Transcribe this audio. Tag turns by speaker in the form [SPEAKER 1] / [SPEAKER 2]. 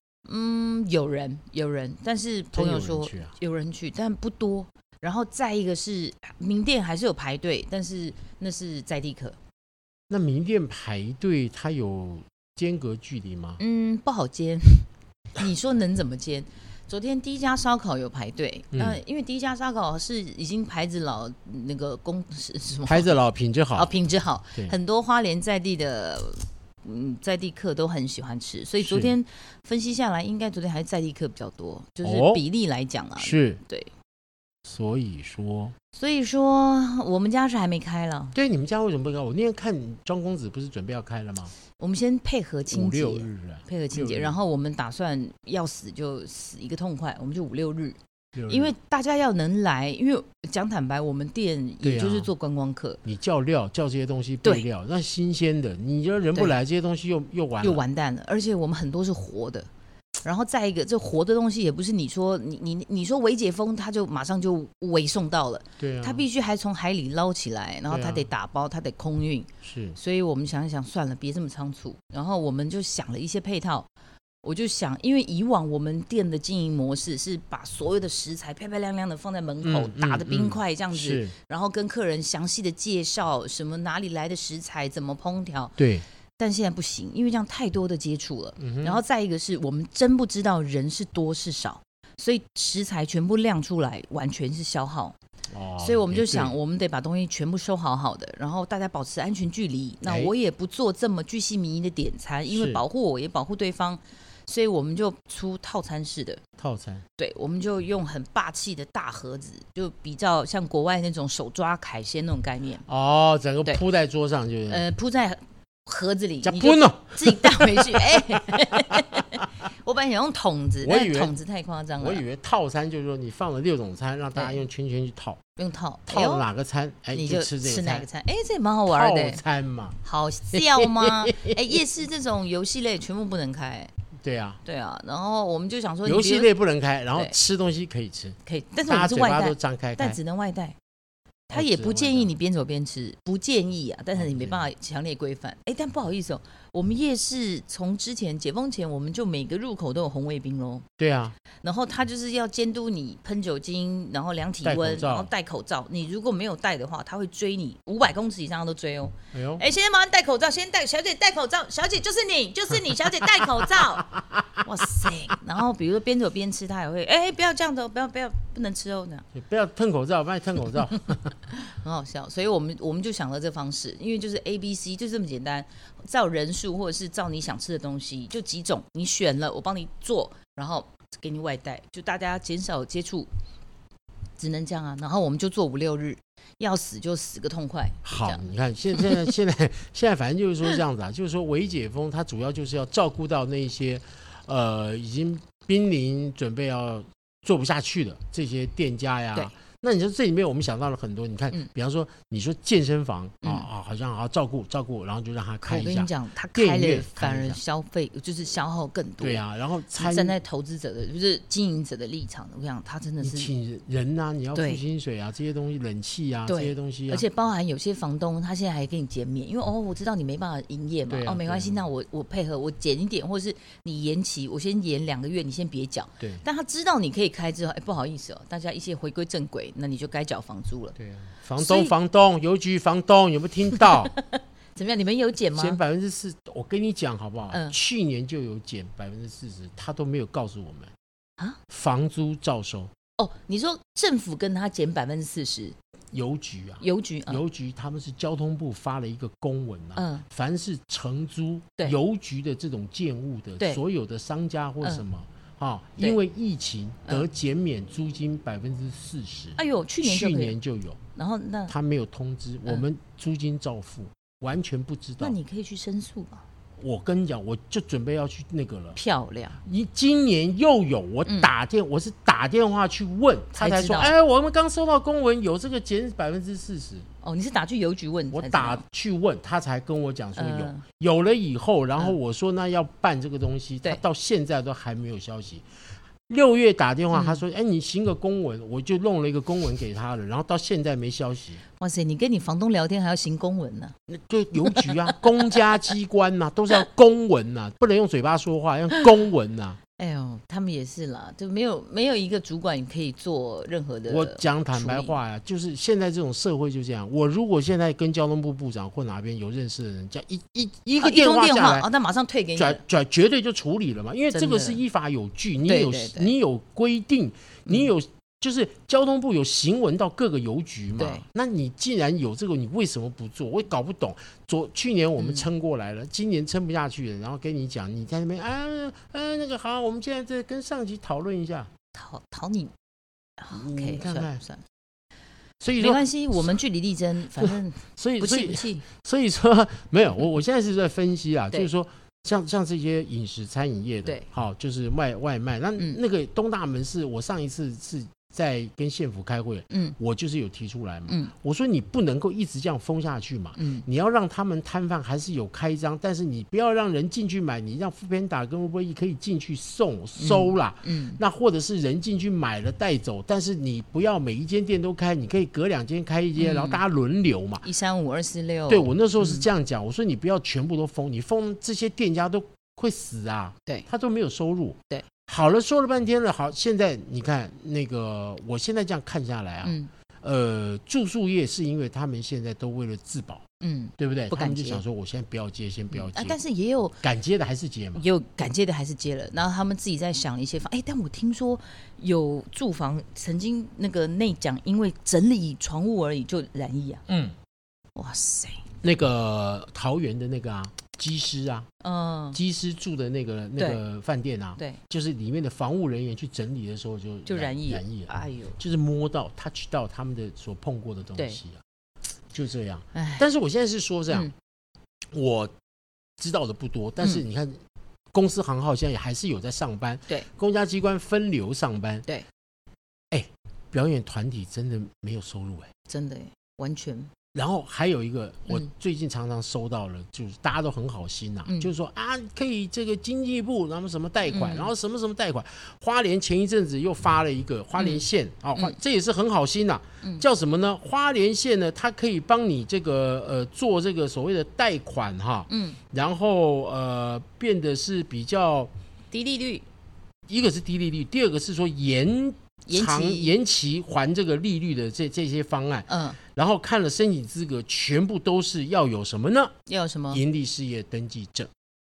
[SPEAKER 1] 嗯，有人有人，但是
[SPEAKER 2] 真
[SPEAKER 1] 朋友
[SPEAKER 2] 有人
[SPEAKER 1] 说
[SPEAKER 2] 去啊，
[SPEAKER 1] 有人去，但不多。然后再一个是名店还是有排队，但是那是在地客，
[SPEAKER 2] 那名店排队它有间隔距离吗？
[SPEAKER 1] 嗯，不 好煎。你说能怎么煎？昨天第一家烧烤有排队，
[SPEAKER 2] 嗯
[SPEAKER 1] 呃，因为第一家烧烤是已经牌子老那个公是是什么
[SPEAKER 2] 牌子老，品质好。
[SPEAKER 1] 啊品质好
[SPEAKER 2] 对，
[SPEAKER 1] 很多花莲在地的嗯在地客都很喜欢吃，所以昨
[SPEAKER 2] 是
[SPEAKER 1] 天分析下来，应该昨天还是在地客比较多，就是
[SPEAKER 2] 哦
[SPEAKER 1] 比例来讲啊，
[SPEAKER 2] 是，
[SPEAKER 1] 对。
[SPEAKER 2] 所以说，
[SPEAKER 1] 所以说，我们家是还没开了，
[SPEAKER 2] 对你们家为什么不开？我那天看张公子不是准备要开了吗？
[SPEAKER 1] 我们先配合清
[SPEAKER 2] 五
[SPEAKER 1] 洁，
[SPEAKER 2] 六日啊，
[SPEAKER 1] 配合清
[SPEAKER 2] 六
[SPEAKER 1] 洁，
[SPEAKER 2] 日
[SPEAKER 1] 然后我们打算要死就死一个痛快，我们就五六日，
[SPEAKER 2] 六日啊
[SPEAKER 1] 因为大家要能来，因为讲坦白，我们店
[SPEAKER 2] 对
[SPEAKER 1] 也
[SPEAKER 2] 啊
[SPEAKER 1] 就是做观光客，
[SPEAKER 2] 你叫料叫这些东西备
[SPEAKER 1] 对
[SPEAKER 2] 料，那新鲜的，你要人不
[SPEAKER 1] 对
[SPEAKER 2] 来，这些东西又又完
[SPEAKER 1] 又
[SPEAKER 2] 了。
[SPEAKER 1] 完蛋了，而且我们很多是活的。然后再一个，这活的东西也不是你说你你你说维解封，他就马上就维送到了，
[SPEAKER 2] 对啊，
[SPEAKER 1] 他必须还从海里捞起来，然后
[SPEAKER 2] 对啊
[SPEAKER 1] 他得打包，他得空运，
[SPEAKER 2] 是
[SPEAKER 1] 所以我们想一想，算了，别这么仓促。然后我们就想了一些配套。我就想，因为以往我们店的经营模式是把所有的食材漂漂亮亮的放在门口，
[SPEAKER 2] 嗯嗯
[SPEAKER 1] 打的冰块这样子，
[SPEAKER 2] 是，
[SPEAKER 1] 然后跟客人详细的介绍什么哪里来的食材，怎么烹调。
[SPEAKER 2] 对，
[SPEAKER 1] 但现在不行，因为这样太多的接触了。
[SPEAKER 2] 嗯哼
[SPEAKER 1] 然后再一个是我们真不知道人是多是少，所以食材全部亮出来，完全是消耗。
[SPEAKER 2] 哦
[SPEAKER 1] 所以我们就
[SPEAKER 2] 也对
[SPEAKER 1] 想，我们得把东西全部收好好的，然后大家保持安全距离。那
[SPEAKER 2] 哎
[SPEAKER 1] 我也不做这么巨细靡遗的点餐，因
[SPEAKER 2] 是
[SPEAKER 1] 为保护我也保护对方，所以我们就出套餐式的。
[SPEAKER 2] 套餐
[SPEAKER 1] 对，我们就用很霸气的大盒子，就比较像国外那种手抓海鲜那种概念，
[SPEAKER 2] 哦，整个
[SPEAKER 1] 对
[SPEAKER 2] 铺在桌上就是，
[SPEAKER 1] 呃，铺在盒子里，
[SPEAKER 2] 加
[SPEAKER 1] 你
[SPEAKER 2] 不
[SPEAKER 1] 就
[SPEAKER 2] 呢？
[SPEAKER 1] 自己带回去。 哎、我本来想用桶子，
[SPEAKER 2] 我
[SPEAKER 1] 但
[SPEAKER 2] 以为
[SPEAKER 1] 桶子太夸张了
[SPEAKER 2] 我，以为套餐就是说你放了六种餐，让大家
[SPEAKER 1] 对
[SPEAKER 2] 用圈圈去套，
[SPEAKER 1] 用套，哎
[SPEAKER 2] 套
[SPEAKER 1] 呦
[SPEAKER 2] 了哪个餐，哎，
[SPEAKER 1] 你就
[SPEAKER 2] 吃这
[SPEAKER 1] 吃哪
[SPEAKER 2] 餐
[SPEAKER 1] 个。餐？哎、这也蛮好玩的、
[SPEAKER 2] 套餐嘛，
[SPEAKER 1] 好笑吗？ 哎、夜市这种游戏类全部不能开、
[SPEAKER 2] 对啊，
[SPEAKER 1] 对啊。然后我们就想说，
[SPEAKER 2] 游戏类不能开，然后
[SPEAKER 1] 对
[SPEAKER 2] 吃东西可以吃，
[SPEAKER 1] 可以，但是
[SPEAKER 2] 大
[SPEAKER 1] 我
[SPEAKER 2] 家
[SPEAKER 1] 们是
[SPEAKER 2] 嘴
[SPEAKER 1] 外
[SPEAKER 2] 巴都
[SPEAKER 1] 带，
[SPEAKER 2] 张开开
[SPEAKER 1] 但，只能外带。
[SPEAKER 2] 哦
[SPEAKER 1] 他也
[SPEAKER 2] 只
[SPEAKER 1] 不
[SPEAKER 2] 能
[SPEAKER 1] 建
[SPEAKER 2] 外
[SPEAKER 1] 议
[SPEAKER 2] 带
[SPEAKER 1] 你边走边吃，不建议啊。但是
[SPEAKER 2] 哦
[SPEAKER 1] 你
[SPEAKER 2] 不
[SPEAKER 1] 没
[SPEAKER 2] 建
[SPEAKER 1] 办法强烈规范。哎、但不好意思哦，我们夜市从之前解封前，我们就每个入口都有红卫兵喽。
[SPEAKER 2] 对啊，
[SPEAKER 1] 然后他就是要监督你喷酒精，然后量体
[SPEAKER 2] 戴口
[SPEAKER 1] 温，
[SPEAKER 2] 罩
[SPEAKER 1] 然后戴口罩。你如果没有戴的话，他会追你五百公尺以上他都追哦。
[SPEAKER 2] 哎呦，
[SPEAKER 1] 哎，先生，麻烦戴口罩，先戴，小姐戴口罩，小姐就是你，就是你，小姐戴口 罩。哇塞！然后比如说边走边吃，他也会，哎，不要这样子哦，不要不要，不能吃哦，这样
[SPEAKER 2] 你不要喷口罩，不然你喷口罩，
[SPEAKER 1] 很好笑。所以我们我们就想了这方式，因为就是 A、B、C 就这么简单，照人数或者是照你想吃的东西，就几种你选了，我帮你做，然后给你外带，就大家减少接触。只能这样啊。然后我们就做五六日，要死就死个痛快。这
[SPEAKER 2] 好
[SPEAKER 1] 样，
[SPEAKER 2] 你看现现在现在现在反正就是说这样子啊，就是说微解封，它主要就是要照顾到那些呃已经濒临准备要做不下去的这些店家
[SPEAKER 1] 对
[SPEAKER 2] 呀。那你说这里面我们想到了很多，你看
[SPEAKER 1] 嗯，
[SPEAKER 2] 比方说你说健身房啊
[SPEAKER 1] 嗯
[SPEAKER 2] 啊，好像好照顾照顾，然后就让他开
[SPEAKER 1] 我
[SPEAKER 2] 一
[SPEAKER 1] 跟你
[SPEAKER 2] 下，
[SPEAKER 1] 讲，他
[SPEAKER 2] 电
[SPEAKER 1] 开
[SPEAKER 2] 影
[SPEAKER 1] 了
[SPEAKER 2] 院
[SPEAKER 1] 反
[SPEAKER 2] 开一
[SPEAKER 1] 而
[SPEAKER 2] 下
[SPEAKER 1] 消费就是消耗更多。
[SPEAKER 2] 对呀、然后
[SPEAKER 1] 是
[SPEAKER 2] 参
[SPEAKER 1] 站在投资者的就是经营者的立场，我跟你讲，他真的
[SPEAKER 2] 你啊
[SPEAKER 1] 是，
[SPEAKER 2] 请人呐、你要付
[SPEAKER 1] 对
[SPEAKER 2] 薪水啊，这些东西冷气啊，这
[SPEAKER 1] 对
[SPEAKER 2] 些东西啊，
[SPEAKER 1] 而且包含有些房东他现在还给你减免，因为哦，我知道你没办法营业嘛
[SPEAKER 2] 对，啊
[SPEAKER 1] 哦，没关系，
[SPEAKER 2] 对啊
[SPEAKER 1] 那我我配合我减一点，或是你延期，我先延两个月，你先别缴。
[SPEAKER 2] 对
[SPEAKER 1] 但他知道你可以开之后，哎，不好意思哦，大家一些回归正轨，那你就该缴房租了。
[SPEAKER 2] 对啊，房
[SPEAKER 1] 所
[SPEAKER 2] 东
[SPEAKER 1] 以
[SPEAKER 2] 房东邮局房东有没有听到？
[SPEAKER 1] 怎么样？你们有减吗？
[SPEAKER 2] 减百分之四，我跟你讲好不好？
[SPEAKER 1] 嗯
[SPEAKER 2] 去年就有减百分之四十，他都没有告诉我们
[SPEAKER 1] 啊。
[SPEAKER 2] 房租照收，
[SPEAKER 1] 哦，你说政府跟他减百分之四十，
[SPEAKER 2] 邮局啊，
[SPEAKER 1] 邮局啊，
[SPEAKER 2] 邮局他们是交通部发了一个公文啊，
[SPEAKER 1] 嗯，
[SPEAKER 2] 凡是承租
[SPEAKER 1] 对
[SPEAKER 2] 邮局的这种建物的
[SPEAKER 1] 对
[SPEAKER 2] 所有的商家或
[SPEAKER 1] 嗯
[SPEAKER 2] 什么啊，
[SPEAKER 1] 对
[SPEAKER 2] 因为疫情
[SPEAKER 1] 嗯
[SPEAKER 2] 得减免租金百分之四十，
[SPEAKER 1] 哎呦，去年就
[SPEAKER 2] 去
[SPEAKER 1] 可以，
[SPEAKER 2] 年就有，
[SPEAKER 1] 然后那
[SPEAKER 2] 他没有通知，
[SPEAKER 1] 嗯
[SPEAKER 2] 我们租金照付，完全不知
[SPEAKER 1] 那
[SPEAKER 2] 道。
[SPEAKER 1] 你可以去申诉吧，
[SPEAKER 2] 我跟你讲，我就准备要去那个了。
[SPEAKER 1] 漂亮。
[SPEAKER 2] 你今年又有我
[SPEAKER 1] 嗯
[SPEAKER 2] 打电，我是打电话去问，他
[SPEAKER 1] 才
[SPEAKER 2] 才
[SPEAKER 1] 知
[SPEAKER 2] 说，
[SPEAKER 1] 道
[SPEAKER 2] 哎，我们刚收到公文，有这个减百分之四十。
[SPEAKER 1] 哦，你是打去邮局问才
[SPEAKER 2] 我
[SPEAKER 1] 知道？
[SPEAKER 2] 打去问，他才跟我讲说有，
[SPEAKER 1] 嗯
[SPEAKER 2] 有了以后，然后
[SPEAKER 1] 嗯
[SPEAKER 2] 我说那要办这个东西，
[SPEAKER 1] 对
[SPEAKER 2] 他到现在都还没有消息。六月打电话，
[SPEAKER 1] 嗯
[SPEAKER 2] 他说，哎，你行个公文，我就弄了一个公文给他了，然后到现在没消息。
[SPEAKER 1] 哇塞，你跟你房东聊天还要行公文呢、
[SPEAKER 2] 那就邮局 啊，公家机关呐、都是要公文呐、不能用嘴巴说话，要公文啊呐、
[SPEAKER 1] 哎呦，他们也是啦，就没有没有一个主管可以做任何的。
[SPEAKER 2] 我讲坦白话呀、就是现在这种社会就这样。我如果现在跟交通部部长或哪边有认识的人，叫一一一
[SPEAKER 1] 一
[SPEAKER 2] 个
[SPEAKER 1] 电
[SPEAKER 2] 电话
[SPEAKER 1] 电
[SPEAKER 2] 下
[SPEAKER 1] 话
[SPEAKER 2] 来
[SPEAKER 1] 哦，，那马上退给你了
[SPEAKER 2] 转。转绝对就处理了嘛，因为
[SPEAKER 1] 真
[SPEAKER 2] 这个
[SPEAKER 1] 的
[SPEAKER 2] 是依法有据，你
[SPEAKER 1] 对
[SPEAKER 2] 有
[SPEAKER 1] 对对嗯
[SPEAKER 2] 你有规定，你有。就是交通部有行文到各个邮局嘛
[SPEAKER 1] 对，
[SPEAKER 2] 那你既然有这个，你为什么不做？我也搞不懂。昨去年我们
[SPEAKER 1] 嗯
[SPEAKER 2] 撑过来了，今年撑不下去了，然后跟你讲，你在那边啊啊那个好，我们现在在跟上级讨论一下。
[SPEAKER 1] 讨讨你。啊
[SPEAKER 2] 嗯你
[SPEAKER 1] OK，
[SPEAKER 2] 看
[SPEAKER 1] 算了
[SPEAKER 2] 看
[SPEAKER 1] 算了，
[SPEAKER 2] 所以
[SPEAKER 1] 没
[SPEAKER 2] 说，
[SPEAKER 1] 关系，我们据理力争，反正
[SPEAKER 2] 所以
[SPEAKER 1] 不
[SPEAKER 2] 所
[SPEAKER 1] 气不
[SPEAKER 2] 以
[SPEAKER 1] 气。
[SPEAKER 2] 所以说没有，我我现在是在分析啊，就
[SPEAKER 1] 对
[SPEAKER 2] 是说像像这些饮食餐饮业的
[SPEAKER 1] 对，
[SPEAKER 2] 好、就是卖外卖，那
[SPEAKER 1] 嗯
[SPEAKER 2] 那个东大门是我上一次是在跟县府开会，
[SPEAKER 1] 嗯
[SPEAKER 2] 我就是有提出来嘛，
[SPEAKER 1] 嗯
[SPEAKER 2] 我说你不能够一直这样封下去嘛。
[SPEAKER 1] 嗯，
[SPEAKER 2] 你要让他们摊贩还是有开张，但是你不要让人进去买，你让富边打跟乌龟可以进去送收啦。
[SPEAKER 1] 嗯，
[SPEAKER 2] 那或者是人进去买了带走，但是你不要每一间店都开，你可以隔两间开一间，
[SPEAKER 1] 嗯
[SPEAKER 2] 然后大家轮流嘛。
[SPEAKER 1] 一三五二四六，
[SPEAKER 2] 对我那时候是
[SPEAKER 1] 嗯
[SPEAKER 2] 这样讲，我说你不要全部都封，你封这些店家都会死啊，
[SPEAKER 1] 对
[SPEAKER 2] 他都没有收入。
[SPEAKER 1] 对，
[SPEAKER 2] 好了，说了半天了，好，现在你看那个，我现在这样看下来啊，
[SPEAKER 1] 嗯
[SPEAKER 2] 呃，住宿业是因为他们现在都为了自保，
[SPEAKER 1] 嗯
[SPEAKER 2] 对不对？
[SPEAKER 1] 不
[SPEAKER 2] 他
[SPEAKER 1] 敢
[SPEAKER 2] 们就
[SPEAKER 1] 接
[SPEAKER 2] 想说，我现在不要接，先不要接，
[SPEAKER 1] 啊，但是也有
[SPEAKER 2] 敢接的还是接嘛。
[SPEAKER 1] 也有敢接的还是接了，然后他们自己在想一些方，哎，但我听说有住房曾经那个内讲，因为整理床务而已就染疫啊，
[SPEAKER 2] 嗯，
[SPEAKER 1] 哇塞，
[SPEAKER 2] 那个桃园的那个啊，机师啊，
[SPEAKER 1] 嗯，
[SPEAKER 2] 机师住的那个那个饭店啊，
[SPEAKER 1] 对，
[SPEAKER 2] 就是里面的防务人员去整理的时候就
[SPEAKER 1] 就染疫，
[SPEAKER 2] 染疫了。
[SPEAKER 1] 哎呦，
[SPEAKER 2] 就是摸到、touch 到他们的所碰过的东西啊，就这样。
[SPEAKER 1] 哎，
[SPEAKER 2] 但是我现在是说这样，
[SPEAKER 1] 嗯
[SPEAKER 2] 我知道的不多，但是你看，公司行号现在也还是有在上班，
[SPEAKER 1] 对，
[SPEAKER 2] 公家机关分流上班，
[SPEAKER 1] 对，
[SPEAKER 2] 哎，表演团体真的没有收入哎。
[SPEAKER 1] 真的耶完全，
[SPEAKER 2] 然后还有一个，我
[SPEAKER 1] 嗯
[SPEAKER 2] 最近常常收到了，就是大家都很好心呐、
[SPEAKER 1] 嗯
[SPEAKER 2] 就是说啊，可以这个经济部然后什么贷款，
[SPEAKER 1] 嗯
[SPEAKER 2] 然后什么什么贷款。花莲前一阵子又发了一个花莲县啊、花
[SPEAKER 1] 嗯
[SPEAKER 2] 这也是很好心呐、
[SPEAKER 1] 嗯
[SPEAKER 2] 叫什么呢？花莲县呢，它可以帮你这个呃做这个所谓的贷款哈，
[SPEAKER 1] 嗯，
[SPEAKER 2] 然后呃变得是比较，
[SPEAKER 1] 低利率
[SPEAKER 2] 一个是低利率，第二个是说延
[SPEAKER 1] 延
[SPEAKER 2] 长
[SPEAKER 1] 期，
[SPEAKER 2] 延期还这个利率的这这些方案。
[SPEAKER 1] 嗯，
[SPEAKER 2] 然后看了申请资格，全部都是要有什么呢？
[SPEAKER 1] 要有什么？
[SPEAKER 2] 盈利事业登记证，